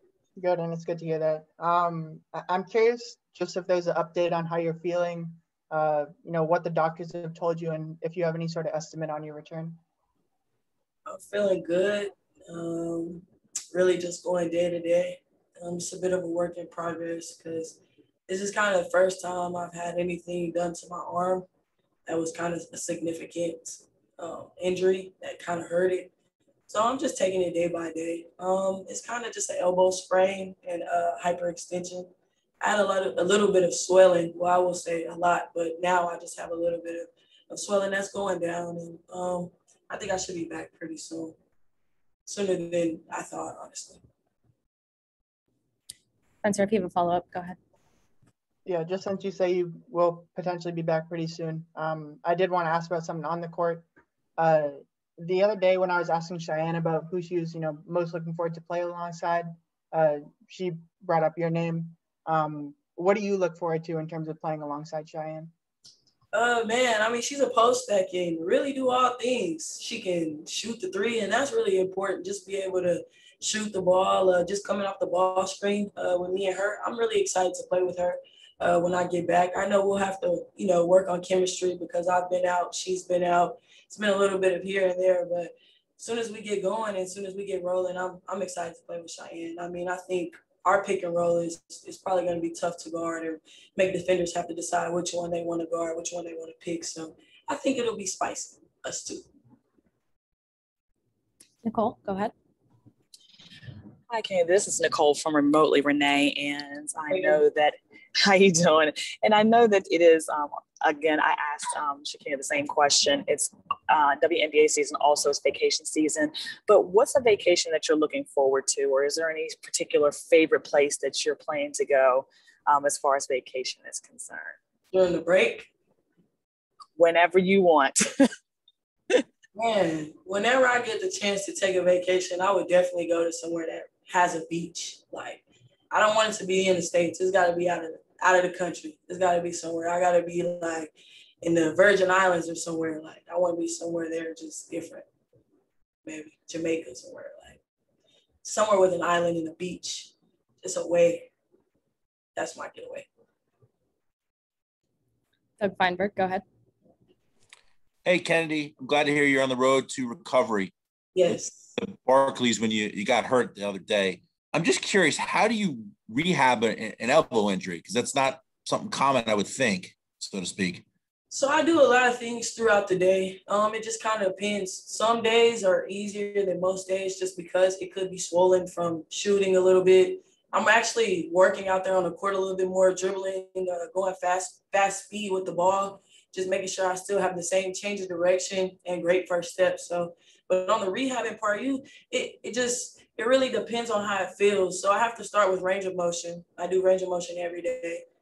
Good, and it's good to hear that. Um, I- I'm curious just if there's an update on how you're feeling, uh, you know, what the doctors have told you, and if you have any sort of estimate on your return. I'm feeling good. Um, really just going day to day. Um, it's a bit of a work in progress because this is kind of the first time I've had anything done to my arm that was kind of a significant um, injury that kind of hurt it. So I'm just taking it day by day. Um, it's kind of just an elbow sprain and uh, hyperextension. I had a lot of a little bit of swelling. Well, I will say a lot, but now I just have a little bit of, of swelling that's going down, and um, I think I should be back pretty soon, sooner than I thought, honestly. Spencer, if you have a follow up, go ahead. Yeah, just since you say you will potentially be back pretty soon, um, I did want to ask about something on the court. Uh, the other day when I was asking Cheyenne about who she was, you know, most looking forward to play alongside, uh, she brought up your name. Um, what do you look forward to in terms of playing alongside Cheyenne? Uh man, I mean she's a post that can really do all things. She can shoot the three, and that's really important. Just be able to shoot the ball, uh, just coming off the ball screen uh, with me and her. I'm really excited to play with her uh, when I get back. I know we'll have to, you know, work on chemistry because I've been out, she's been out. It's been a little bit of here and there, but as soon as we get going, as soon as we get rolling, I'm I'm excited to play with Cheyenne. I mean, I think our pick and roll is is probably going to be tough to guard and make defenders have to decide which one they want to guard, which one they want to pick. So I think it'll be spicy, us too. Nicole, go ahead. Hi, Kay. This is Nicole from Remotely Renee, and I know that. How you doing? And I know that it is. Um, again, I asked um, Shekinna the same question. It's uh, WNBA season, also it's vacation season. But what's a vacation that you're looking forward to, or is there any particular favorite place that you're planning to go um, as far as vacation is concerned? During the break, Whenever you want. man, whenever I get the chance to take a vacation, I would definitely go to somewhere that has a beach. Like, I don't want it to be in the states. It's got to be out of out of the country. It's got to be somewhere. I got to be like in the Virgin Islands or somewhere. Like, I want to be somewhere there, just different. Maybe Jamaica somewhere like somewhere with an island and a beach, just away. That's my getaway. Doug Feinberg, go ahead. Hey, Chennedy, I'm glad to hear you're on the road to recovery. Yes. Barclays, when you, you got hurt the other day, I'm just curious, how do you rehab an, elbow injury? Because that's not something common, I would think, so to speak. So I do a lot of things throughout the day. Um, it just kind of depends. Some days are easier than most days just because it could be swollen from shooting a little bit. I'm actually working out there on the court a little bit more, dribbling, uh, going fast, fast speed with the ball, just making sure I still have the same change of direction and great first steps. So, but on the rehabbing part, you it it just it really depends on how it feels. So I have to start with range of motion. I do range of motion every day.